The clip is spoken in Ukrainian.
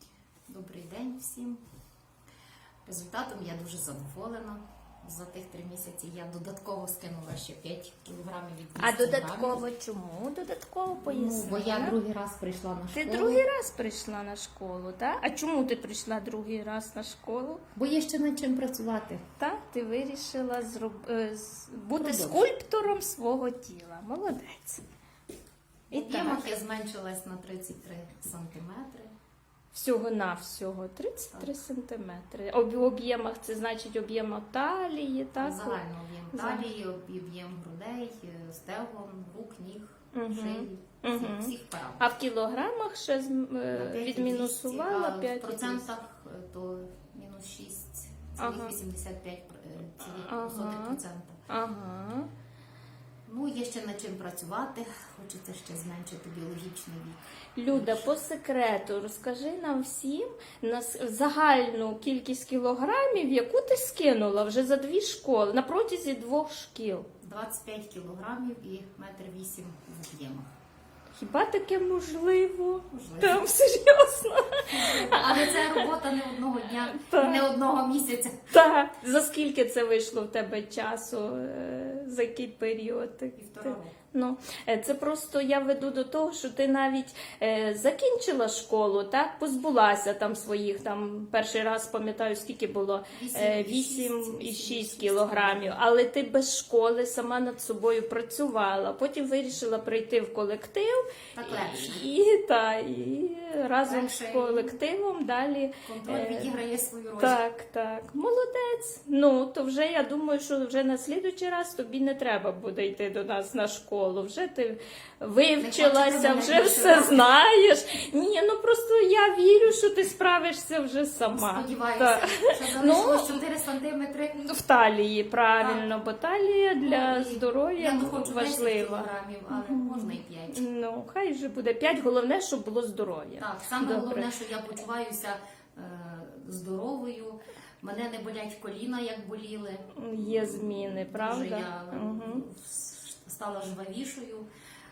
Добрий день всім. Результатом я дуже задоволена. За тих три місяці я додатково скинула ще 5 кілограмів від 200 А додатково грамів. чому? Додатково Ну, бо я другий раз прийшла на Ти школу. другий раз прийшла на школу, так? А чому ти прийшла другий раз на школу? Бо є ще над чим працювати. Так, ти вирішила зроб... е, бути Продовжуй. скульптором свого тіла. Молодець. І об'ємах я зменшилась на 33 сантиметри. Всього на всього 33 сантиметри. Об в об'ємах це значить об'єм талії, так? Загально об'єм талії, об'єм грудей, е, стегон, рук, ніг, Мгм. шиї, Мгм. всіх, всіх. А в кілограмах ще з- е, 5,200, відмінусувала а 5 В процентах е, то мінус 6,85%. Ага. Ага. процента. Ага. Ще над чим працювати. Хочеться ще зменшити біологічний вік. Люда, по секрету, розкажи нам всім на загальну кількість кілограмів, яку ти скинула вже за дві школи на протязі двох шкіл. 25 кілограмів і метр вісім в об'ємах. Хіба таке можливо? Можливо. Там серйозно. Але це робота не одного дня, Так. не одного місяця. Так. За скільки це вийшло в тебе часу? Е, За який період? Півтора року. Ну, е, це просто я веду до того, що ти навіть е, закінчила школу, так, позбулася там своїх, там перший раз пам'ятаю, скільки було е, і шість, 8,6 кілограмів. Але ти без школи сама над собою працювала. Потім вирішила прийти в колектив Так легше. і, та, і разом Легше з колективом далі. Контроль Е, відіграє свою роль. Так, так, молодець. Ну то вже я думаю, що вже на слідуючий раз тобі не треба буде йти до нас на школу. Вже ти вивчилася, вже все знаєш. Ні, ну просто я вірю, що ти справишся вже сама. Сподіваюся, що Ну, залишилось 4 сантиметри. В талії, правильно, бо талія для здоров'я Я доходжу 10 важлива. але можна і 5. Ну, хай вже буде 5, головне, щоб було здоров'я. Так, саме головне, що я почуваюся е, здоровою. Мене не болять коліна, як боліли. Є зміни, Дуже правда? я Угу. Стала жвавішою.